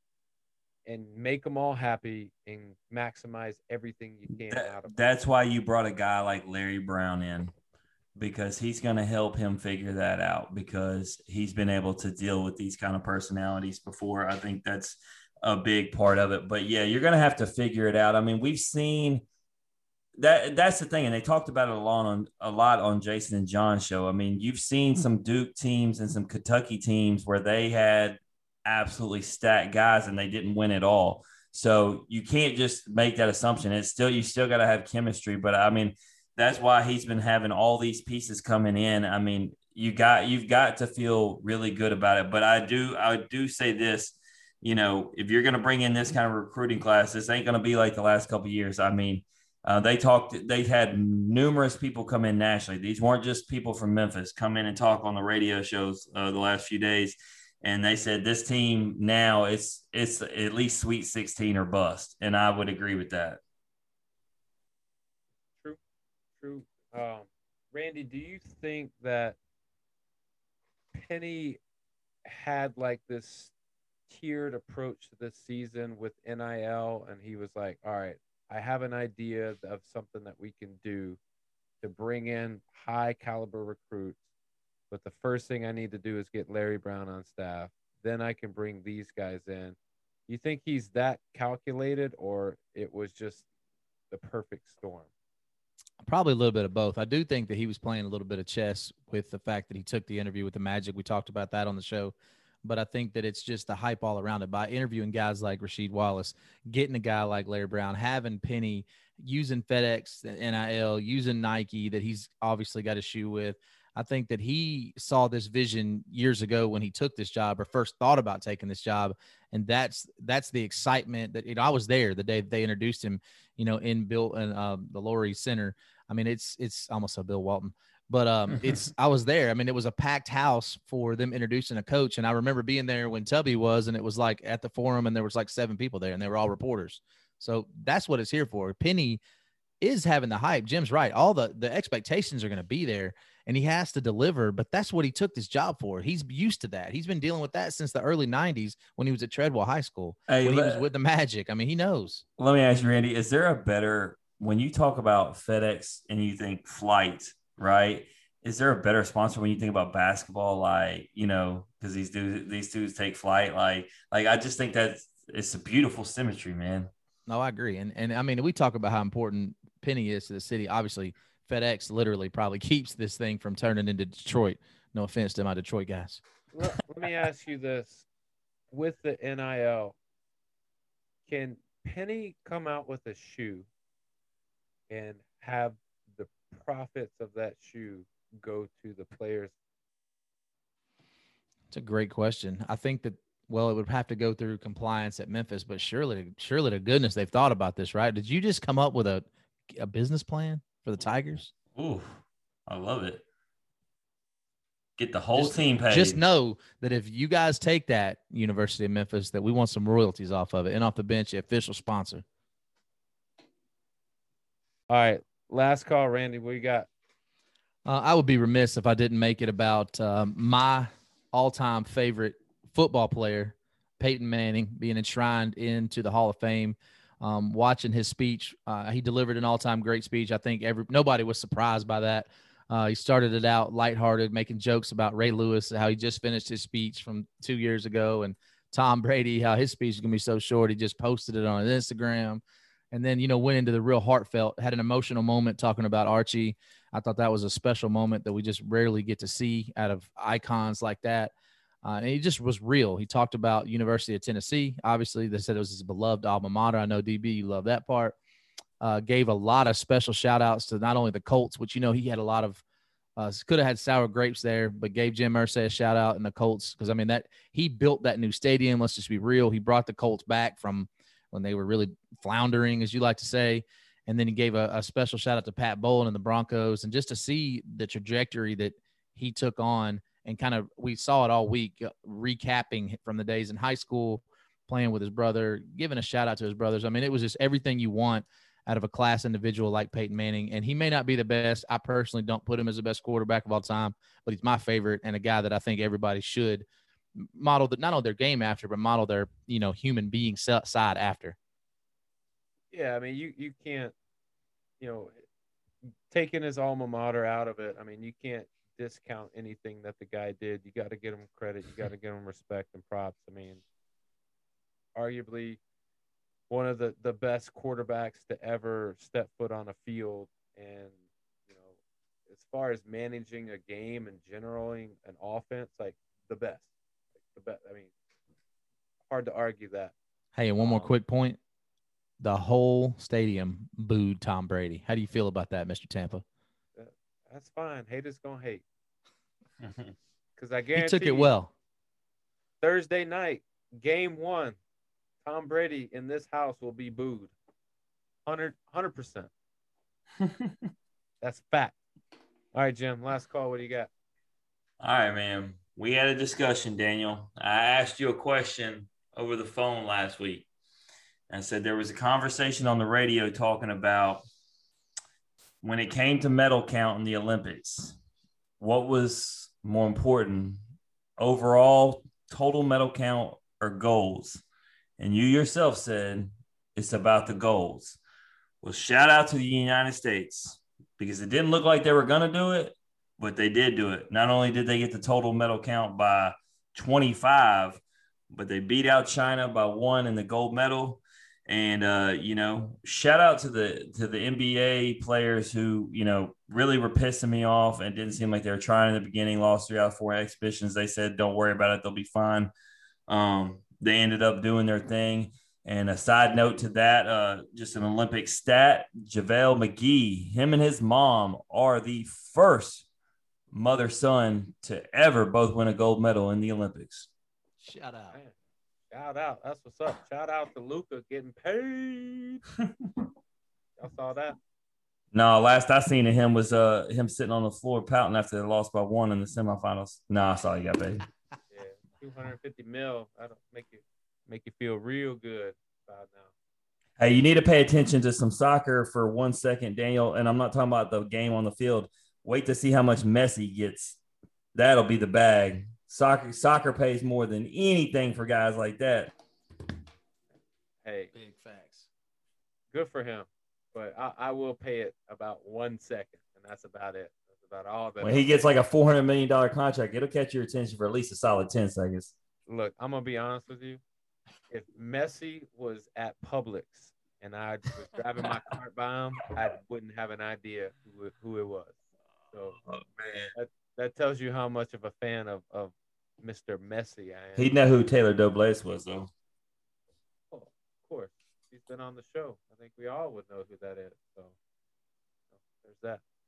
and make them all happy and maximize everything you can That- out of them? that's why you brought a guy like Larry Brown in because he's going to help him figure that out because he's been able to deal with these kind of personalities before. I think that's a big part of it. But yeah, you're going to have to figure it out. I mean, we've seen that that's the thing and they talked about it a lot on a lot on Jason and John's show. I mean, you've seen some Duke teams and some Kentucky teams where they had absolutely stacked guys and they didn't win at all. So you can't just make that assumption. It's still you still got to have chemistry, but I mean that's why he's been having all these pieces coming in. I mean, you got you've got to feel really good about it. But I do I do say this, you know, if you're going to bring in this kind of recruiting class, this ain't going to be like the last couple years. I mean, uh, they talked. they've had numerous people come in nationally. These weren't just people from Memphis come in and talk on the radio shows uh, the last few days, and they said this team now it's it's at least Sweet 16 or bust, and I would agree with that. True, true. Um, Randy, do you think that Penny had like this tiered approach to this season with NIL, and he was like, "All right, I have an idea of something that we can do to bring in high caliber recruits, but the first thing I need to do is get Larry Brown on staff. Then I can bring these guys in." You think he's that calculated, or it was just the perfect storm? Probably a little bit of both. I do think that he was playing a little bit of chess with the fact that he took the interview with the Magic. We talked about that on the show. But I think that it's just the hype all around it by interviewing guys like Rasheed Wallace, getting a guy like Larry Brown, having Penny using FedEx, NIL, using Nike that he's obviously got a shoe with. I think that he saw this vision years ago when he took this job or first thought about taking this job, and that's that's the excitement that you know I was there the day they introduced him, you know, in Bill and uh, the Laurie Center. I mean, it's it's almost a Bill Walton, but um, it's I was there. I mean, it was a packed house for them introducing a coach, and I remember being there when Tubby was, and it was like at the forum, and there was like seven people there, and they were all reporters. So that's what it's here for. Penny is having the hype. Jim's right. All the the expectations are going to be there, and he has to deliver. But that's what he took this job for. He's used to that. He's been dealing with that since the early '90s when he was at Treadwell High School. Hey, when he was with the Magic. I mean, he knows. Let me ask you, Randy, is there a better when you talk about FedEx and you think flight, right? Is there a better sponsor when you think about basketball? Like, you know, because these dudes these dudes take flight. Like, like I just think that it's a beautiful symmetry, man. No, I agree. And and I mean, we talk about how important Penny is to the city. Obviously, FedEx literally probably keeps this thing from turning into Detroit. No offense to my Detroit guys. let, let me ask you this with the NIL, can Penny come out with a shoe and have the profits of that shoe go to the players? It's a great question. I think that well, it would have to go through compliance at Memphis, but surely, surely to goodness, they've thought about this, right? Did you just come up with a a business plan for the Tigers? Ooh, I love it. Get the whole Just- team paid. Just know that if you guys take that University of Memphis, that we want some royalties off of it and off the bench, the official sponsor. All right, last call, Randy. What you got? Uh, I would be remiss if I didn't make it about um, my all-time favorite football player, Peyton Manning, being enshrined into the Hall of Fame. Um, watching his speech, uh, he delivered an all-time great speech. I think every nobody was surprised by that. Uh, he started it out lighthearted, making jokes about Ray Lewis, how he just finished his speech from two years ago, and Tom Brady, how his speech is gonna be so short. He just posted it on Instagram, and then you know went into the real heartfelt, had an emotional moment talking about Archie. I thought that was a special moment that we just rarely get to see out of icons like that. Uh, and he just was real. He talked about University of Tennessee. Obviously, they said it was his beloved alma mater. I know DB, you love that part. Uh, gave a lot of special shout outs to not only the Colts, which you know he had a lot of uh, could have had sour grapes there, but gave Jim Irsay a shout out in the Colts because I mean that he built that new stadium. Let's just be real. He brought the Colts back from when they were really floundering, as you like to say. And then he gave a, a special shout out to Pat Bowlen and the Broncos, and just to see the trajectory that he took on, and kind of we saw it all week, uh, recapping from the days in high school playing with his brother, giving a shout out to his brothers. I mean, it was just everything you want out of a class individual like Peyton Manning. And he may not be the best. I personally don't put him as the best quarterback of all time, but he's my favorite and a guy that I think everybody should model that not only their game after, but model their you know human being side after. Yeah, I mean, you you can't, you know, taking his alma mater out of it. I mean, you can't discount anything that the guy did. You got to give him credit. You got to give him respect and props. I mean, arguably one of the the best quarterbacks to ever step foot on a field, and you know, as far as managing a game and generating an offense, like the best, the best. I mean, hard to argue that. Hey, and one more um, quick point. The whole stadium booed Tom Brady. How do you feel about that, Mr. Tampa? That's fine. Haters gonna hate. Because I guarantee he took it well. Thursday night, game one, Tom Brady in this house will be booed. 100 percent. That's fact. All right, Jim. Last call. What do you got? All right, man. We had a discussion, Daniel. I asked you a question over the phone last week. I said there was a conversation on the radio talking about when it came to medal count in the Olympics, what was more important, overall total medal count or goals? And you yourself said it's about the goals. Well, shout out to the United States because it didn't look like they were going to do it, but they did do it. Not only did they get the total medal count by 25, but they beat out China by one in the gold medal. And uh, you know, shout out to the to the NBA players who you know really were pissing me off and didn't seem like they were trying in the beginning. Lost three out of four exhibitions. They said, "Don't worry about it; they'll be fine." Um, they ended up doing their thing. And a side note to that, uh, just an Olympic stat: JaVale McGee, him and his mom are the first mother son to ever both win a gold medal in the Olympics. Shout out. Man. Shout out. That's what's up. Shout out to Luka getting paid. Y'all saw that? No, last I seen of him was uh him sitting on the floor pouting after they lost by one in the semifinals. No, I saw you got paid. yeah, two hundred fifty mil. That'll make you make you feel real good about now. Hey, you need to pay attention to some soccer for one second, Daniel. And I'm not talking about the game on the field. Wait to see how much Messi gets. That'll be the bag. Soccer soccer pays more than anything for guys like that. Hey, big facts. Good for him, but I, I will pay it about one second, and that's about it. That's about all that. When he gets like a four hundred million dollar contract, it'll catch your attention for at least a solid ten seconds. Look, I'm gonna be honest with you. If Messi was at Publix and I was driving my cart by him, I wouldn't have an idea who, who it was. So, oh, man. That, that tells you how much of a fan of, of Mr. Messi I am. He'd know who Taylor Doblais was, though. Oh, of course. He's been on the show. I think we all would know who that is. So, so there's that.